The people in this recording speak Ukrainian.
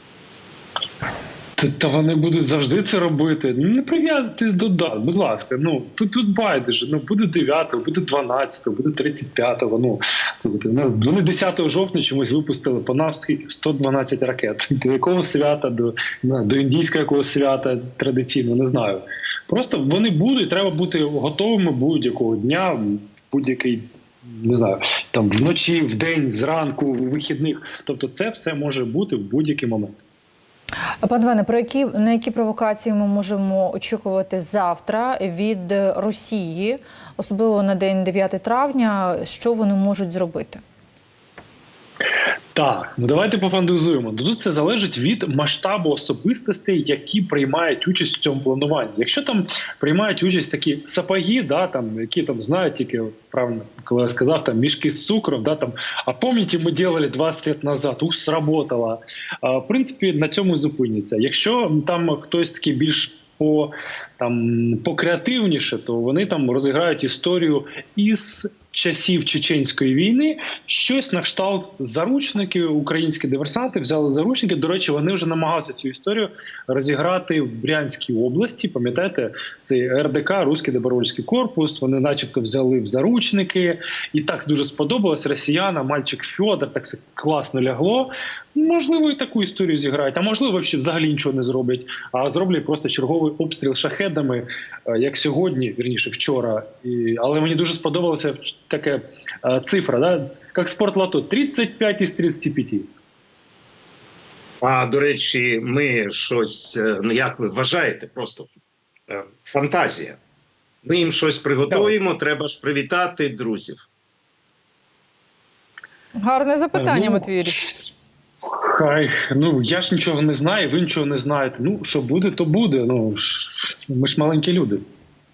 Та, вони будуть завжди це робити. Ну, Не прив'язуйтесь до дат, будь ласка. Ну тут тут байдуже. Ну буде 9, буде 12, буде 35. Ну у нас вони 10 жовтня чомусь випустили по нас скільки 112 ракет. До якого свята, до, до індійського якогось свята традиційно не знаю. Просто вони будуть, треба бути готовими будь-якого дня, будь-який. Не знаю, там вночі, вдень, зранку, у вихідних. Тобто, це все може бути в будь-який момент. Пане Іване, про які на які провокації ми можемо очікувати завтра від Росії, особливо на день 9 травня, що вони можуть зробити? Так, ну давайте пофантазуємо. Ну, Тут це залежить від масштабу особистостей, які приймають участь в цьому плануванні. Якщо там приймають участь такі сапоги, да, там, які там знають тільки правильно, коли я сказав, там мішки з цукром, да, там, а пам'ятаєте, ми робили 20 років назад, ух, сработало. А, в принципі, на цьому зупиняться. Якщо там хтось такий більш по там покреативніше, то вони там розіграють історію із часів чеченської війни. Щось на кшталт заручники, українські диверсанти взяли заручники. До речі, вони вже намагалися цю історію розіграти в Брянській області. Пам'ятаєте, цей РДК, Руський добровольський корпус. Вони, начебто, взяли в заручники, і так дуже сподобалось росіянам. Мальчик Фьодор так все класно лягло. Можливо, і таку історію зіграють, а можливо, взагалі нічого не зроблять, а зроблять просто черговий обстріл шахедами, е, як сьогодні, вірніше, вчора. І, але мені дуже сподобалася така е, цифра, да? як спортлото 35 із 35. А до речі, ми щось, е, ну як ви вважаєте, просто е, фантазія. Ми їм щось приготуємо, треба ж привітати друзів. Гарне запитання, Ну, Матвій Юрійович. Хай ну я ж нічого не знаю, ви нічого не знаєте. Ну що буде, то буде. Ну ми ж маленькі люди.